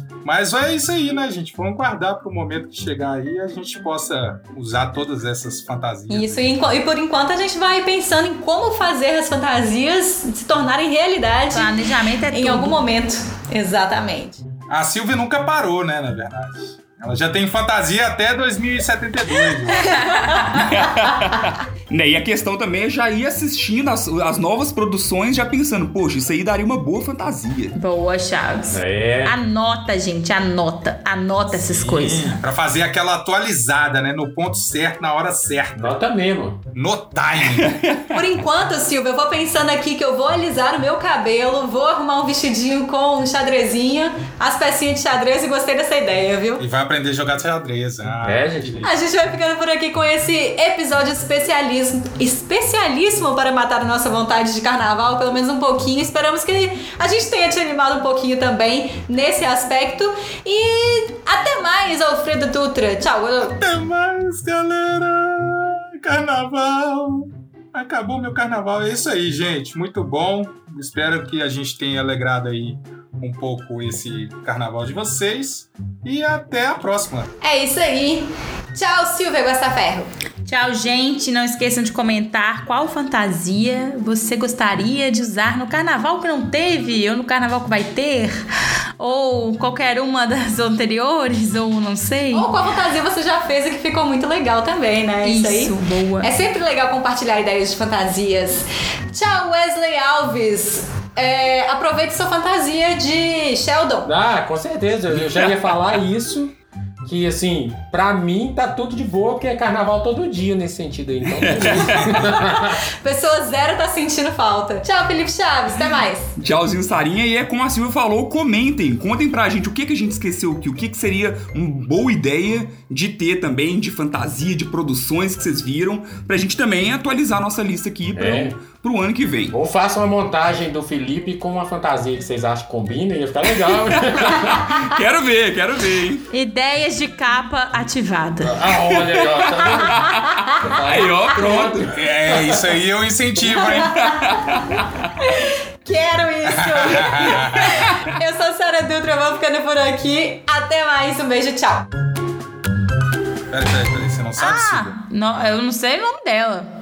Mas é isso aí, né, gente? Vamos guardar para o momento que chegar aí a gente possa usar todas essas fantasias. Isso, e, enqu- e por enquanto a gente vai pensando em como fazer as fantasias se tornarem realidade Planejamento é tudo. em algum momento. Exatamente. A Silvia nunca parou, né, na verdade. Ela já tem fantasia até 2072. né? Né, e a questão também é já ir assistindo as, as novas produções, já pensando, poxa, isso aí daria uma boa fantasia. Boa, Chaves. É. Anota, gente, anota. Anota essas coisas. Pra fazer aquela atualizada, né? No ponto certo, na hora certa. Nota mesmo. No time. Por enquanto, Silvia, eu vou pensando aqui que eu vou alisar o meu cabelo, vou arrumar um vestidinho com um xadrezinho, as pecinhas de xadrez e gostei dessa ideia, viu? E vai aprender a jogar xadrez. Ah, É, gente. A gente vai ficando por aqui com esse episódio especialismo, especialíssimo para matar a nossa vontade de carnaval, pelo menos um pouquinho. Esperamos que a gente tenha te animado um pouquinho também nesse aspecto. E até mais, Alfredo Dutra. Tchau. Até mais, galera! Carnaval! Acabou meu carnaval. É isso aí, gente. Muito bom. Espero que a gente tenha alegrado aí um pouco esse carnaval de vocês. E até a próxima. É isso aí. Tchau, Silvia Gostaferro. Tchau, gente. Não esqueçam de comentar qual fantasia você gostaria de usar no carnaval que não teve, ou no carnaval que vai ter, ou qualquer uma das anteriores, ou não sei. Ou qual fantasia você já fez e que ficou muito legal também, né? isso, aí. boa. É sempre legal compartilhar ideias de fantasias. Tchau, Wesley Alves. É, aproveite sua fantasia de Sheldon. Ah, com certeza. Eu já ia falar isso. Que assim, pra mim tá tudo de boa, porque é carnaval todo dia nesse sentido aí. Então, Pessoa zero tá sentindo falta. Tchau, Felipe Chaves. Até mais. Tchauzinho, Sarinha. E é como a Silvia falou, comentem. Contem pra gente o que, que a gente esqueceu aqui, o que, que seria uma boa ideia de ter também, de fantasia, de produções que vocês viram, pra gente também atualizar nossa lista aqui pra, É. pro ano que vem. ou façam uma montagem do Felipe com uma fantasia que vocês acham que combina, ia ficar legal. Quero ver, quero ver, hein? Ideias de capa ativada. ah, olha aí, ó. Tá vendo? Aí, ó, pronto. É, isso aí eu incentivo, hein? Quero isso. Eu sou a Sara Dutra. Vou ficando por aqui. Até mais. Um beijo. Tchau. Peraí, peraí, peraí. Você não sabe, Silvia? Ah, não, eu não sei o nome dela.